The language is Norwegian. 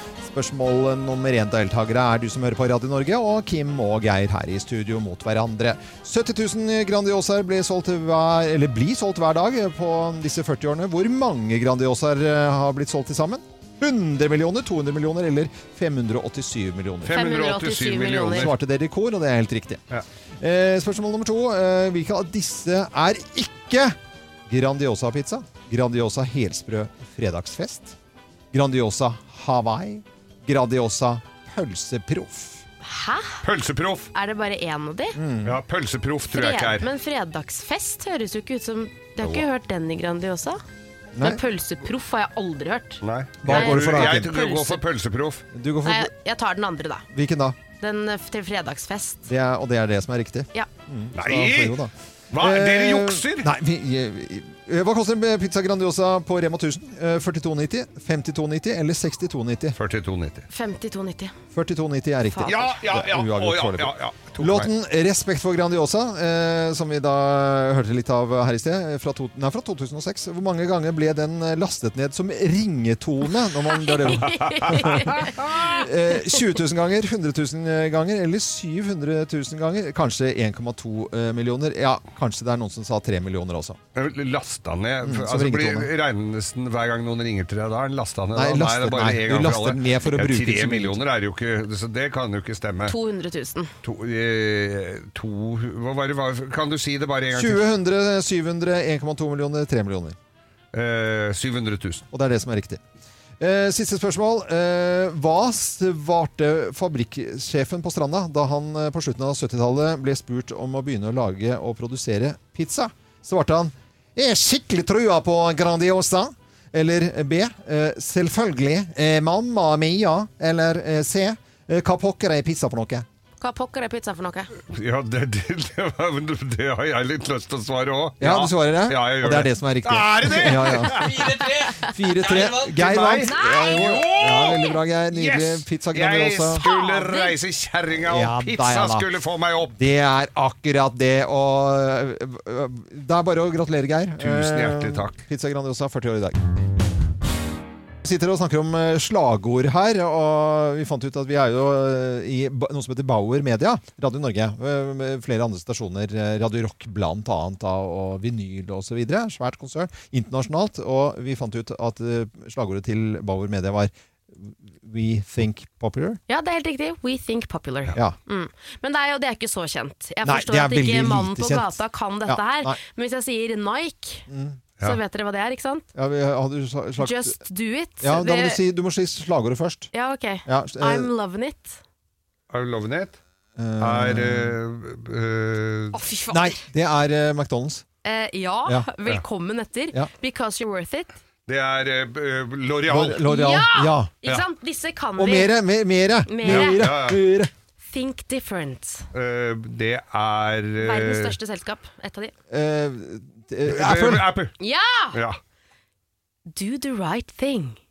Spørsmål nummer én deltakere er du som hører på Radio Norge, og Kim og Geir her i studio mot hverandre. 70 000 Grandiosaer blir solgt hver, eller blir solgt hver dag på disse 40 årene. Hvor mange Grandiosaer eh, har blitt solgt til sammen? 100 millioner, 200 millioner eller 587 millioner? 587 millioner. Svarte dere i kor, og det er helt riktig. Eh, spørsmål nummer to. Eh, hvilke av disse er ikke Grandiosa-pizza? Grandiosa helsprø fredagsfest? Grandiosa Hawaii? Grandiosa pølseproff? Hæ? Pølseproff. Er det bare én av de? Mm. Ja, pølseproff tror jeg ikke Fred, er. men fredagsfest høres jo ikke ut som Jeg har ikke hørt den i Grandiosa. Nei. Men pølseproff har jeg aldri hørt. Nei. Hva går du for da, Jeg Kim? tror jeg går for pølseproff. Du går Nei, for jeg, jeg tar den andre, da. Hvilken da? Den eh, til fredagsfest. Det er, og det er det som er riktig. Ja. Mm, så Nei! får jo da. Hva? Ah, Dere Eh, jukser! Nei, vi, vi- eh, hva koster en pizza Grandiosa på Rema 1000? Eh, 42,90, 52,90 eller 62,90? 42,90. 52,90. 42,90 er riktig. Fader. Ja, ja, Det er ja. uavgjort Å, ja, foreløpig. ja, ja. Tok Låten 'Respekt for Grandiosa', eh, som vi da hørte litt av her i sted, eh, fra, to, nei, fra 2006. Hvor mange ganger ble den eh, lastet ned som ringetone? Når man gjør det? Eh, 20 000 ganger, 100 000 ganger eller 700 eh, 000 ganger? Kanskje 1,2 millioner? Ja, kanskje det er noen som sa 3 millioner også. Last lasta ned? For, Mm, som altså, blir, ringetone. regnes den hver gang noen ringer til deg? Da er den lasta ned? Nei, da? laster- det er bare nei, en du gang laster alle. den ned for å ja, bruke den Tre som- millioner er jo ikke Så det kan jo ikke stemme. 200 000. To, eh, to, hva var det, hva- kan du si det bare en gang 20, til? 100, 700, 1,2 millioner, 3 millioner. Eh, 700 000. Og det er det som er riktig. Eh, siste spørsmål. Eh, hva svarte fabrikksjefen på Stranda da han eh, på slutten av 70-tallet ble spurt om å begynne å lage og produsere pizza? Svarte han Jeg er skikkelig trua på Grandiosa. Eller B. Eh, selvfølgelig. Eh, mamma mia. Eller eh, C. Eh, hva pokker er pizza for noe? Hva pokker er pizza for noe? Ja, det, det, det, var- men det har jeg litt lyst til å svare òg. Ja, du svarer det? Ja, jeg gjør og det er det som er riktig. Er det det?! ja, ja. 4-3. Geir vant. Ja, jo. ja, veldig bra, Geir. Nydelig Yes! pizza Jeg Grandiosa. skulle reise kjerringa, og Ja, da, pizza ja, da. skulle få meg opp! Det er akkurat det. Og øh, øh, det er bare å gratulere, Geir. Tusen hjertelig Eh, takk. Pizza Grandiosa, 40 år i dag. Vi sitter og snakker om eh, slagord her, og vi fant ut at vi er jo eh, i ba- noe som heter Bauer Media, Radio Norge. eh, med Flere andre stasjoner, eh, Radio Rock blant annet, da, og vinyl og så videre. Svært konsern internasjonalt. Og vi fant ut at eh, slagordet til Bauer Media var We think popular. Ja, det er helt riktig. We think popular. Ja. Mm. Men det er jo det er ikke så kjent. Jeg Nei, forstår det er at ikke veldig mannen lite på kjent. gata kan dette Ja, her, nei. men hvis jeg sier Nike, så Ja. vet dere hva det er, ikke sant? Ja, vi hadde jo sa- slagt- Just do it. Ja, da må Det- du, si, du må si slagordet først. Ja, ok. Ja, s- eh, I'm loving it. Are you loving it? Er eh, eh, Å, fy faen. Nei, det er eh, McDonald's. Eh, ja, Ja. velkommen etter. Ja. Because you're worth it. Det er eh, L'Oreal. Lo- L'Oreal, ja. Ikke sant? Disse kan Og vi. mere, mere, mere, Mere. mere, Ja, ja. mere. Think different. Eh, det er eh, Verdens største selskap. Et av de. Eh, eh, Apple. Apple. Ja! Ja. Do the right thing.